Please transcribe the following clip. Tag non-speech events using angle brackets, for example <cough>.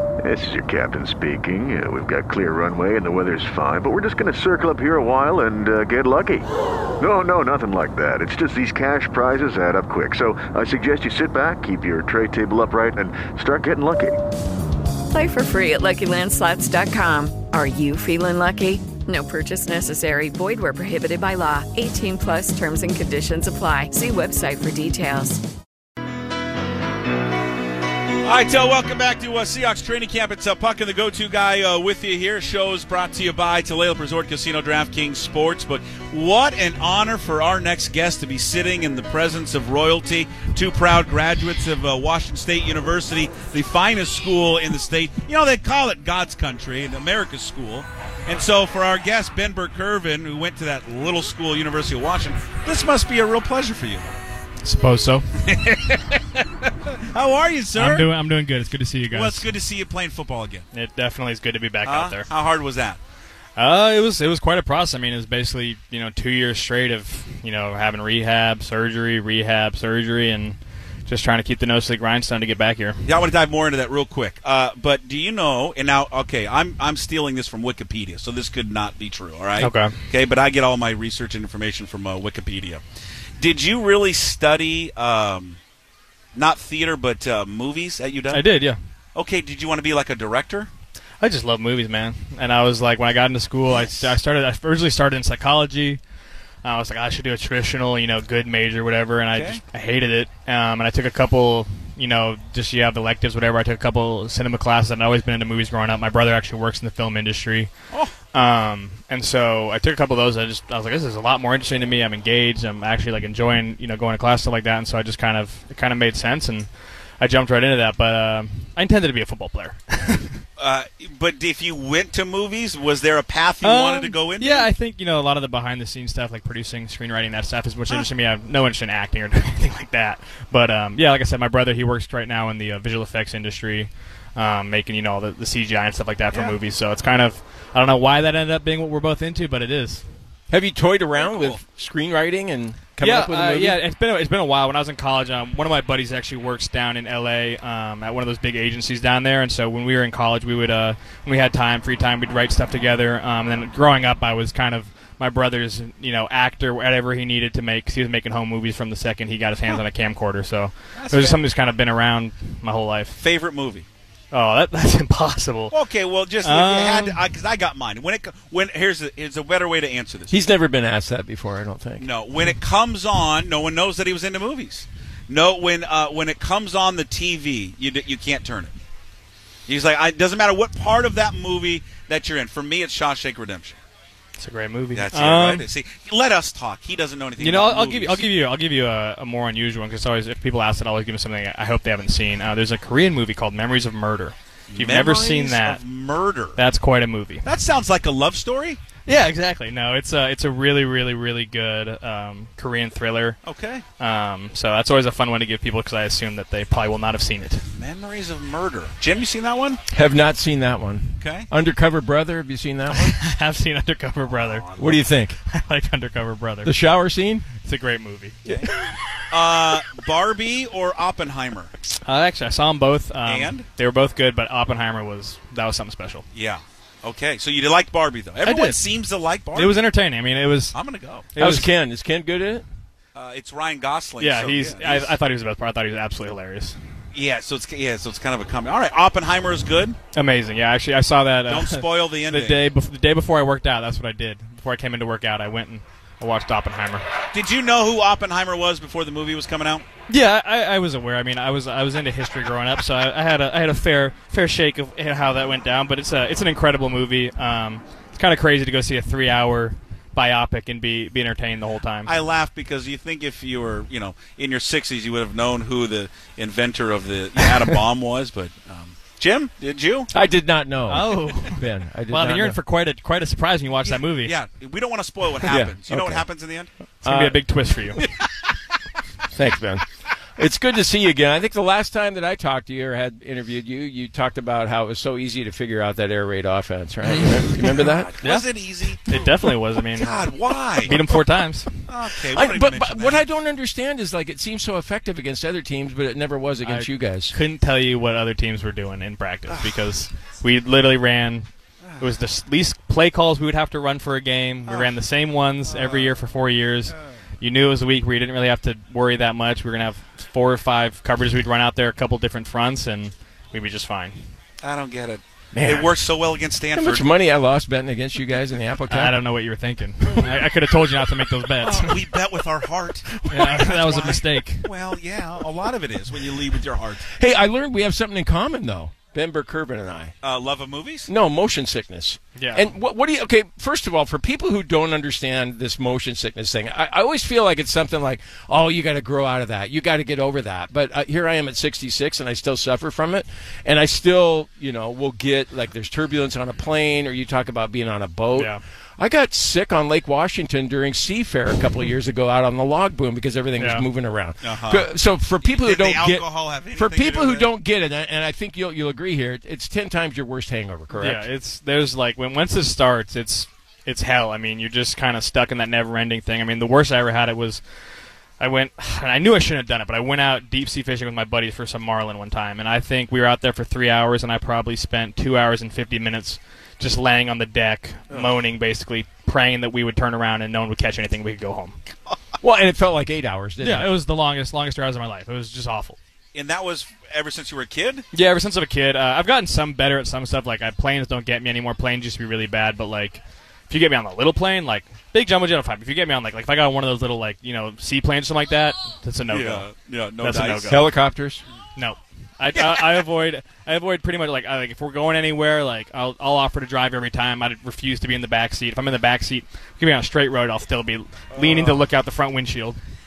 This is your captain speaking. Uh, we've got clear runway and the weather's fine, but we're just going to circle up here a while and uh, get lucky. No, no, nothing like that. It's just these cash prizes add up quick. So I suggest you sit back, keep your tray table upright, and start getting lucky. Play for free at LuckyLandSlots.com. Are you feeling lucky? No purchase necessary. Void where prohibited by law. 18 plus terms and conditions apply. See website for details. All right, so welcome back to uh, Seahawks training camp. It's uh, Puck and the go-to guy uh, with you here. Shows brought to you by Tulalip Resort Casino, DraftKings Sportsbook. What an honor for our next guest to be sitting in the presence of royalty. Two proud graduates of uh, Washington State University, the finest school in the state. You know they call it God's country and America's school. And so for our guest Ben Burkervin, who went to that little school, University of Washington, this must be a real pleasure for you. Suppose so. How are you, sir? I'm doing. I'm doing good. It's good to see you guys. Well, it's good to see you playing football again. It definitely is good to be back Huh? out there. How hard was that? Uh, it was. It was quite a process. I mean, it was basically you know two years straight of you know having rehab, surgery, rehab, surgery, and just trying to keep the nose to the grindstone to get back here. Yeah, I want to dive more into that real quick. Uh, but do you know? And now, okay, I'm I'm stealing this from Wikipedia, so this could not be true. All right. Okay. Okay, but I get all my research and information from uh, Wikipedia. Did you really study, um, not theater, but uh, movies at UW? I did, yeah. Okay. Did you want to be like a director? I just love movies, man. And I was like, when I got into school, I, st- I started. I originally started in psychology. I was like, I should do a traditional, you know, good major, whatever. And Okay. I just I hated it. Um, and I took a couple, you know, just you have electives, whatever. I took a couple cinema classes. I'd always been into movies growing up. My brother actually works in the film industry. Oh. Um, and so I took a couple of those. I just I was like, this is a lot more interesting to me. I'm engaged. I'm actually like enjoying, you know, going to class stuff like that. And so I just kind of it kind of made sense and. I jumped right into that, but uh, I intended to be a football player. <laughs> Uh, but if you went to movies, was there a path you wanted Um, to go into? Yeah, I think you know a lot of the behind the scenes stuff, like producing, screenwriting, that stuff is what's interesting to me. I have no interest in acting or <laughs> anything like that. But um, yeah, like I said, my brother he works right now in the uh, visual effects industry, um, making you know all the, the CGI and stuff like that for Yeah. movies. So it's kind of I don't know why that ended up being what we're both into, but it is. Have you toyed around Very cool. with screenwriting and coming yeah, up with a uh, movie? yeah, it's been a, it's been a while. When I was in college, um, one of my buddies actually works down in L.A. Um, at one of those big agencies down there, and so when we were in college, we would uh, when we had time, free time, we'd write stuff together. Um, and then growing up, I was kind of my brother's you know actor, whatever he needed to make. 'cause he was making home movies from the second he got his hands on a camcorder. So it was just something that's kind of been around my whole life. Favorite movie? Oh, that, <laughs> that's impossible. Okay, well, just if you had Um, to, because I, got mine. When it co- when here's a, here's a better way to answer this. He's never been asked that before, I don't think. No, when it comes on, no one knows that he was into movies. No, when uh, when it comes on the TV, you d- you can't turn it. He's like, I- it doesn't matter what part of that movie that you're in. For me, it's Shawshank Redemption. It's a great movie. That's Um, it. Right? See, let us talk. He doesn't know anything. You know, I'll, about I'll give you, I'll movies. give you, I'll give you a, a more unusual one because always if people ask it, I always give them something I hope they haven't seen. Uh, there's a Korean movie called Memories of Murder. If you've never seen Memories that, of murder. that's quite a movie. That sounds like a love story. <laughs> Yeah, exactly. No, it's a it's a really really really good um, Korean thriller. Okay. Um, so that's always a fun one to give people because I assume that they probably will not have seen it. <laughs> Memories of murder. Jim, you seen that one? Have not seen that one. Okay. Undercover Brother, have you seen that one? I have seen Undercover Brother. <laughs> what do you think? <laughs> I like Undercover Brother. The shower scene? It's a great movie. Uh, Barbie or Oppenheimer? Uh, actually, I saw them both. Um, And? they were both good, but Oppenheimer was that was something special. Yeah. Okay. So you liked Barbie though. Everyone seems to like Barbie. It was entertaining. I mean, it was. I'm gonna go. It How's was- Ken? Is Ken good at it? Uh, it's Ryan Gosling. Yeah, so, he's. Yeah, I, I thought he was the best part. I thought he was absolutely hilarious. yeah, so it's yeah, so it's kind of a comedy. All right, Oppenheimer is good. Amazing. Yeah, actually, I saw that. Uh, Don't spoil the <laughs> the ending. day bef- the day before I worked out. That's what I did. Before I came into workout, I went and I watched Oppenheimer. Did you know who Oppenheimer was before the movie was coming out? Yeah, I, I was aware. I mean, I was I was into history growing up, so I, I had a I had a fair fair shake of how that went down. But it's a it's an incredible movie. Um, it's kind of crazy to go see a three hour biopic and be be entertained the whole time. <laughs> I laugh because you think if you were, you know, in your 60s, you would have known who the inventor of the atom bomb was. But um, Jim, did you? I did not know. oh, Ben, I did well, I not mean, you're in know. for quite a quite a surprise when you watch that movie. Yeah, we don't want to spoil what happens. You know what <laughs> okay. happens in the end? it's gonna be Uh, a big twist for you. Thanks, Ben. it's good to see you again. I think the last time that I talked to you or had interviewed you, you talked about how it was so easy to figure out that air raid offense, <laughs> right? You remember- you remember that? Was it easy? It definitely was. I mean, God, why? beat him four times. Okay, I, but but what I don't understand is like it seems so effective against other teams, but it never was against I you guys. Couldn't tell you what other teams were doing in practice because we literally ran. It was the s- least play calls we would have to run for a game. We ran the same ones every year for four years. You knew it was a week where you didn't really have to worry that much. We were gonna have four or five covers. We'd run out there a couple different fronts, and we'd be just fine. I don't get it. Man. It works so well against How Stanford. much money I lost betting against you guys in the Apple Cup? I don't know what you were thinking. I, I could have told you not to make those bets. we bet with our heart. <laughs> Yeah, that was a Why? mistake. <laughs> Well, yeah, a lot of it is when you lead with your heart. Hey, I learned we have something in common though. Ben Burkervin and I. Uh, love of movies? No, motion sickness. Yeah. And what, what do you, okay, first of all, for people who don't understand this motion sickness thing, I, I always feel like it's something like, oh, you got to grow out of that. You got to get over that. But uh, here I am at 66 and I still suffer from it. And I still, you know, will get like there's turbulence on a plane or you talk about being on a boat. Yeah. I got sick on Lake Washington during Seafair a couple of years ago out on the log boom because everything Yeah. was moving around. Uh-huh. So for people who Did the don't get alcohol have anything for to do people who with it? don't get it, and- and I think you'll you'll agree here, it's ten times your worst hangover, correct? Yeah, it's there's like when once it starts, it's it's hell. I mean, you're just kind of stuck in that never-ending thing. I mean, the worst I ever had it was I went <sighs> and I knew I shouldn't have done it, but I went out deep sea fishing with my buddies for some marlin one time, and I think we were out there for three hours, and I probably spent two hours and fifty minutes just laying on the deck, moaning, basically praying that we would turn around and no one would catch anything, we could go home. Well, and it felt like eight hours, didn't Yeah, it? it was the longest longest hours of my life. It was just awful. And that was ever since you were a kid? Yeah, ever since I'm a kid, uh, I've gotten some better at some stuff. Like, I, planes don't get me anymore. Planes used to be really bad, but like, if you get me on the little plane, like big jumbo jet, I'm fine. If you get me on like, like if I got one of those little like you know seaplanes, something like that, that's a no yeah, go. yeah, no That's a dice. no-go. Helicopters. No, I, I, I avoid I avoid pretty much like I, like if we're going anywhere, like I'll, I'll offer to drive every time. I refuse to be in the back seat. If I'm in the back seat, if you be on a straight road, I'll still be leaning to look out the front windshield.